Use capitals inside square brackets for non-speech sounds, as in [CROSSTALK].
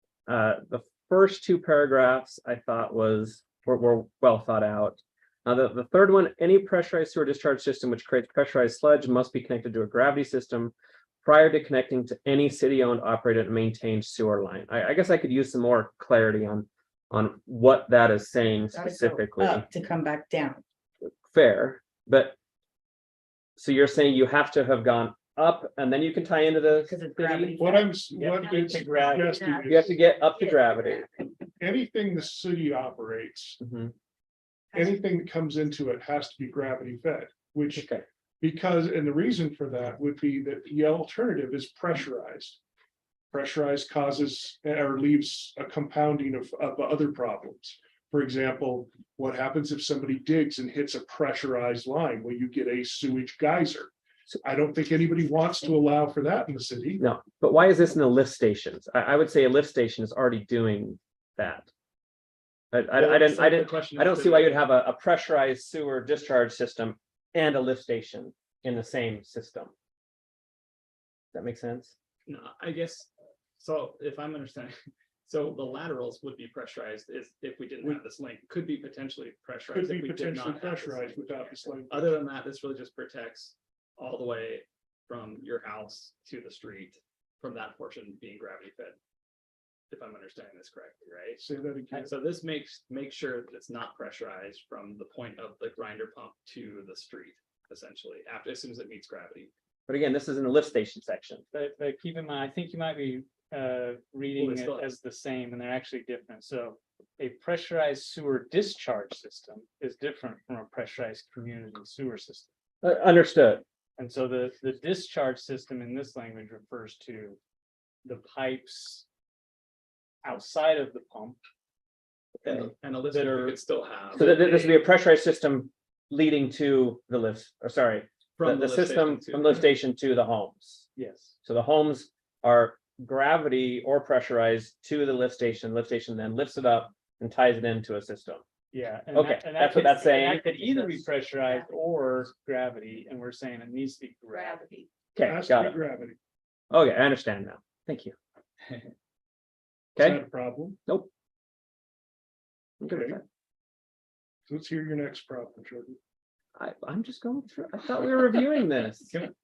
uh, the first two paragraphs I thought was, were, were well thought out. Now, the, the third one, any pressurized sewer discharge system which creates pressurized sludge must be connected to a gravity system prior to connecting to any city-owned, operated, and maintained sewer line. I, I guess I could use some more clarity on, on what that is saying Gotta go specifically. Up to come back down. fair, but. So you're saying you have to have gone up and then you can tie into the. 'Cause city? it's gravity. What I'm, s- Yeah. what it's To gravity. suggesting Yeah. You have is to get up to gravity. anything the city operates, Mhm, anything that comes into it has to be gravity fed, which Okay, because, and the reason for that would be that the alternative is pressurized. Pressurized causes eh, or leaves a compounding of, of other problems. For example, what happens if somebody digs and hits a pressurized line? Well, you get a sewage geyser. So- I don't think anybody wants to allow for that in the city. no, but why is this in the lift stations? I, I would say a lift station is already doing that. I, I, I didn't, I didn't, I don't see why you'd have a, a pressurized sewer discharge system and a lift station in the same system. Does That make sense? No, I guess, so if I'm understanding, [LAUGHS] so the laterals would be pressurized is if we didn't have this link, could be potentially Could pressurized. be if we did not have potentially this pressurized link. without this language. Other than that, this really just protects all the way from your house to the street, from that portion being gravity fed. If I'm understanding this correctly, right? Say that again. And so this makes, make sure that it's not pressurized from the point of the grinder pump to the street, essentially, after, as soon as it meets gravity. But again, this is in the lift station section. But, but keep in mind, I think you might be, uh, Well, reading it's it not- as the same and they're actually different. So a pressurized sewer discharge system is different from a pressurized community sewer system. Uh, understood. And so the, the discharge system in this language refers to the pipes outside of the pump. And, and a listener Better- could still have. So th- th- this would be a- a pressurized system leading to the lifts, or sorry, the, from the lift system station from to- lift station to the homes. Yes. So the homes are gravity or pressurized to the lift station, lift station then lifts it up and ties it into a system. Yeah. and Okay, that- and that that's what could- that's and that saying. Could either be pressurized or gravity, and we're saying it needs to be gravity. Gravity. Okay, Has to got be it. gravity. Okay, I understand now. Thank you. Is Okay. that a problem? I'm good with that. So Let's hear your next problem, Jordan. I, I'm just going through. I thought we were [LAUGHS] reviewing this. Can